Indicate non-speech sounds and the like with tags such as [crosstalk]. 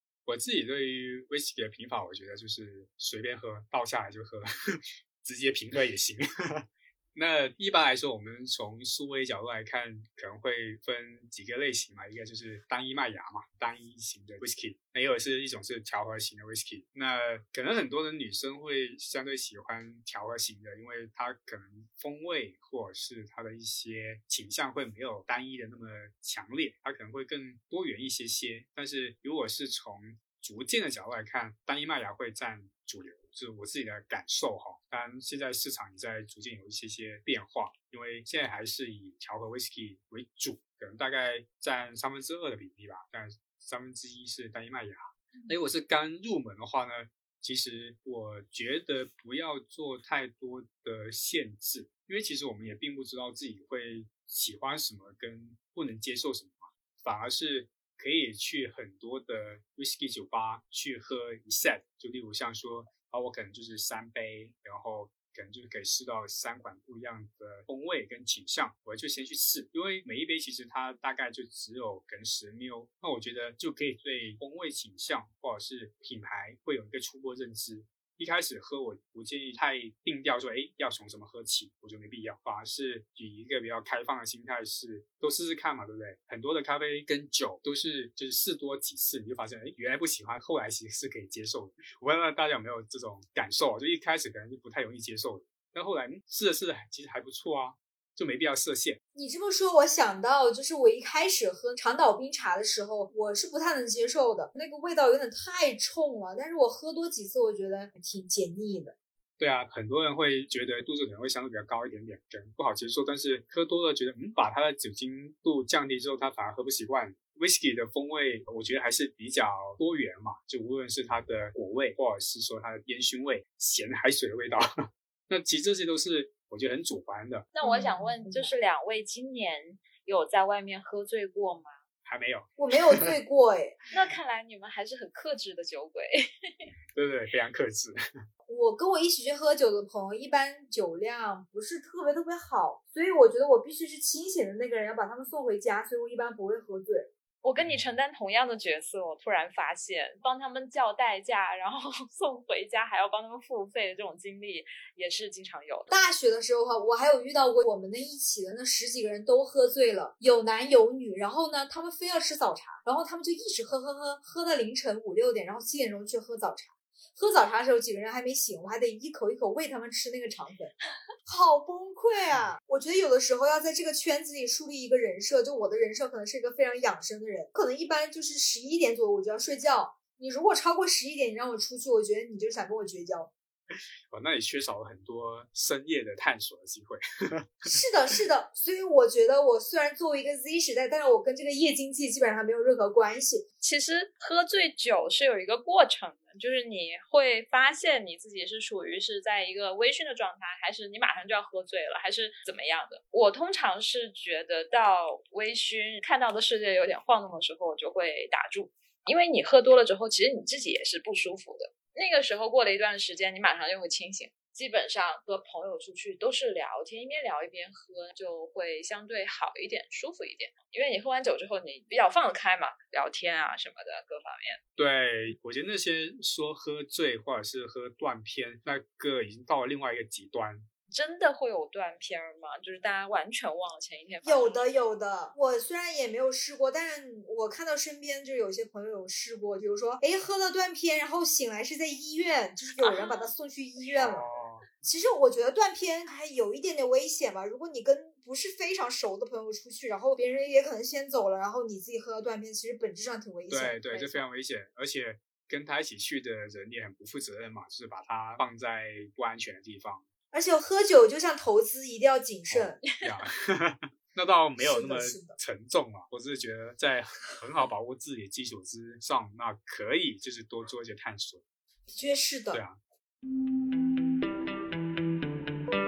我自己对于 whisky 的品法，我觉得就是随便喝，倒下来就喝，[laughs] 直接平喝也行。那一般来说，我们从数位角度来看，可能会分几个类型嘛。一个就是单一麦芽嘛，单一型的 whisky；，那有是一种是调和型的 whisky。那可能很多的女生会相对喜欢调和型的，因为它可能风味或者是它的一些倾向会没有单一的那么强烈，它可能会更多元一些些。但是如果是从逐渐的角度来看，单一麦芽会占主流。是我自己的感受哈，当然现在市场也在逐渐有一些些变化，因为现在还是以调和 whisky 为主，可能大概占三分之二的比例吧，但三分之一是单一麦芽。那如果是刚入门的话呢，其实我觉得不要做太多的限制，因为其实我们也并不知道自己会喜欢什么跟不能接受什么，反而是可以去很多的 whisky 酒吧去喝一 set，就例如像说。啊，我可能就是三杯，然后可能就是可以试到三款不一样的风味跟倾向，我就先去试，因为每一杯其实它大概就只有可能十 ml，那我觉得就可以对风味倾向或者是品牌会有一个初步认知。一开始喝我不建议太定调说，哎，要从什么喝起，我觉得没必要，反而是以一个比较开放的心态，是都试试看嘛，对不对？很多的咖啡跟酒都是就是试多几次，你就发现，哎，原来不喜欢，后来其实是可以接受的。我不知道大家有没有这种感受，就一开始可能就不太容易接受的，但后来试着试着，其实还不错啊。就没必要设限。你这么说，我想到就是我一开始喝长岛冰茶的时候，我是不太能接受的，那个味道有点太冲了。但是我喝多几次，我觉得挺解腻的。对啊，很多人会觉得度数可能会相对比较高一点点，可能不好接受。但是喝多了，觉得嗯，把它的酒精度降低之后，他反而喝不习惯。Whisky 的风味，我觉得还是比较多元嘛，就无论是它的果味，或者是说它的烟熏味、咸海水的味道，[laughs] 那其实这些都是。我觉得很主观的。那我想问，就是两位今年有在外面喝醉过吗？还没有，我没有醉 [laughs] 过哎。那看来你们还是很克制的酒鬼。[laughs] 对对，非常克制。[laughs] 我跟我一起去喝酒的朋友，一般酒量不是特别特别好，所以我觉得我必须是清醒的那个人，要把他们送回家，所以我一般不会喝醉。我跟你承担同样的角色，我突然发现帮他们叫代驾，然后 [laughs] 送回家还要帮他们付费的这种经历也是经常有的。大学的时候哈，我还有遇到过我们那一起的那十几个人都喝醉了，有男有女，然后呢，他们非要吃早茶，然后他们就一直喝喝喝，喝到凌晨五六点，然后七点钟去喝早茶。喝早茶的时候，几个人还没醒，我还得一口一口喂他们吃那个肠粉，好崩溃啊！我觉得有的时候要在这个圈子里树立一个人设，就我的人设可能是一个非常养生的人，可能一般就是十一点左右我就要睡觉。你如果超过十一点，你让我出去，我觉得你就想跟我绝交。哦，那你缺少了很多深夜的探索的机会。[laughs] 是的，是的，所以我觉得我虽然作为一个 Z 时代，但是我跟这个夜经济基本上没有任何关系。其实喝醉酒是有一个过程的，就是你会发现你自己是处于是在一个微醺的状态，还是你马上就要喝醉了，还是怎么样的。我通常是觉得到微醺，看到的世界有点晃动的时候，我就会打住，因为你喝多了之后，其实你自己也是不舒服的。那个时候过了一段时间，你马上就会清醒。基本上和朋友出去都是聊天，一边聊一边喝，就会相对好一点，舒服一点。因为你喝完酒之后，你比较放得开嘛，聊天啊什么的各方面。对，我觉得那些说喝醉或者是喝断片，那个已经到了另外一个极端。真的会有断片吗？就是大家完全忘了前一天。有的，有的。我虽然也没有试过，但是我看到身边就有些朋友有试过，比如说，哎，喝了断片，然后醒来是在医院，就是有人把他送去医院了。其实我觉得断片还有一点点危险吧。如果你跟不是非常熟的朋友出去，然后别人也可能先走了，然后你自己喝了断片，其实本质上挺危险。对对，这非常危险，而且跟他一起去的人也很不负责任嘛，就是把他放在不安全的地方。而且喝酒就像投资，一定要谨慎。[laughs] 那倒没有那么沉重啊，我只是觉得在很好保护自己的基础之上，那可以就是多做一些探索。的确是的。对啊。